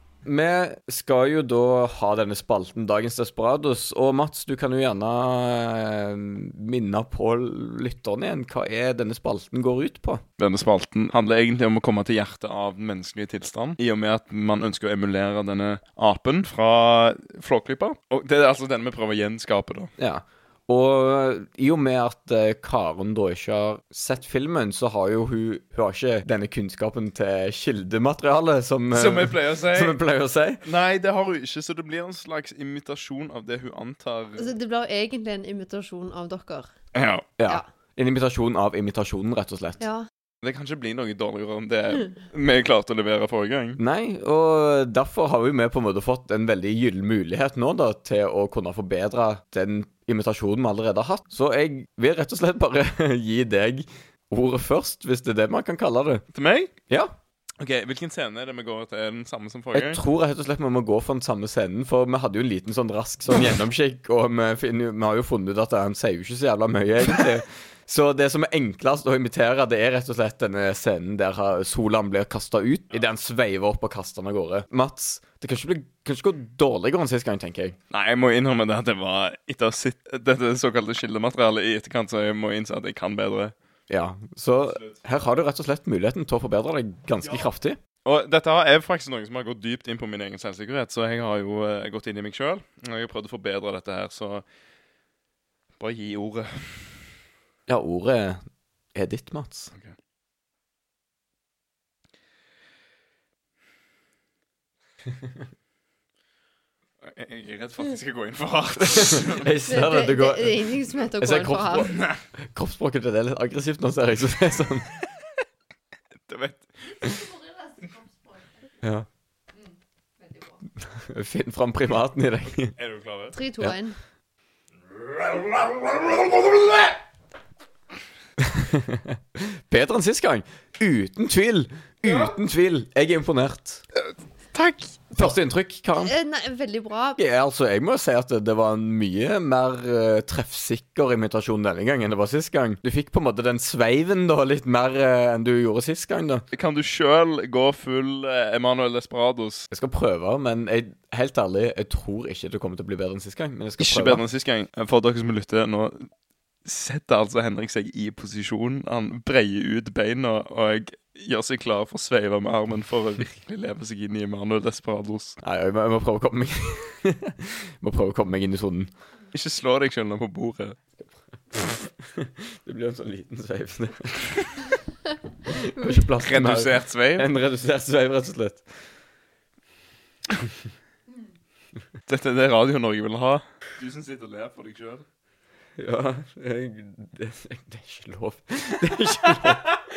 Vi skal jo da ha denne spalten Dagens Desperados. Og Mats, du kan jo gjerne eh, minne på lytterne igjen. Hva er denne spalten går ut på? Denne spalten handler egentlig om å komme til hjertet av den menneskelige tilstand, i og med at man ønsker å emulere denne apen fra Flåklypa. Og det er altså den vi prøver å gjenskape, da. Ja. Og i og med at eh, Karen da ikke har sett filmen, så har jo hun, hun har ikke denne kunnskapen til kildematerialet, som, eh, Som jeg pleier å som jeg si. pleier å si. Nei, det har hun ikke, så det blir en slags imitasjon av det hun antar. Altså, det blir egentlig en imitasjon av dere. Ja. Ja. Ja. En imitasjon av imitasjonen, rett og slett. Ja. Det kan ikke bli noe dårligere enn det Hmm. vi klarte å levere forrige gang. Nei, og derfor har jo vi på en måte fått en veldig gyllen mulighet nå da, til å kunne forbedre den imitasjonen vi allerede har hatt. Så jeg vil rett og slett bare gi deg ordet først, hvis det er det man kan kalle det. Til meg? Ja, Ok, Hvilken scene er det vi går til? Er den samme som forrige jeg gang? tror rett og slett vi må gå for den samme scenen, for vi hadde jo en liten sånn rask sånn gjennomkikk, og vi, finner, jo- vi har jo funnet ut at han sier jo ikke så jævla mye, egentlig. Så det som er enklest å imitere, det er rett og slett denne scenen der ha- Solan blir kasta ut, idet han sveiver opp og kaster han av gårde. Mats, det kan ikke, bli, kan ikke gå dårligere enn sist gang, tenker jeg. Nei, jeg må innrømme det at det var etter å ha sett dette såkalte skillematerialet i etterkant, så jeg må innse at jeg kan bedre. Ja, Så her har du rett og slett muligheten til å forbedre deg ganske kraftig. Og dette har- er faktisk noe som har gått dypt inn på min egen selvsikkerhet, så jeg har jo eh, gått inn i meg sjøl. Jeg har prøvd å forbedre dette her, så bare gi ordet. Ja, ordet er ditt, Mats. Jeg, jeg er redd for at jeg skal gå inn for hardt. Jeg Det, ser det, det, det, du går er ingenting som heter å Jeg ser gå inn for ham. kroppsspråk- kroppsspråket ditt er litt aggressivt nå, ser jeg. Så det er sånn Du vet. Ja. Mm, Finn fram primaten i deg. Er du klar? Tre, to, Ja. én. Bedre enn sist gang. Uten tvil. Uten tvil. Jeg er imponert. Takk. Første inntrykk, Karen? Eh, Nei, veldig bra. Ja, altså, jeg må si at det- det var en mye mer eh, treffsikker imitasjon denne gangen enn det var sist gang. Du fikk på en måte den sveiven da, litt mer eh, enn du gjorde sist gang. da. Kan du sjøl gå full eh, Emanuel Desperados? Jeg skal prøve, men jeg, helt ærlig, jeg tror ikke det kommer til å bli bedre enn sist gang. Men jeg skal Ikke prøve. bedre enn sist gang. Eh, For dere som lytter nå setter altså Henrik seg i posisjon. Han breier ut beina og gjør seg klar for å sveive med armen for å virkelig leve seg inn i Emanuel Desperados. Nei, jeg må, jeg må prøve å komme meg Må prøve å komme meg inn i sonen. Ikke slå deg sjøl på bordet. Det blir en sånn liten sveiv. det. Får ikke plass til mer. Redusert sveiv. En redusert sveiv, rett og slett. Dette er det Radio Norge vil ha. Du som sitter og ler for deg sjøl. Ja, jeg, det, jeg, det er ikke lov.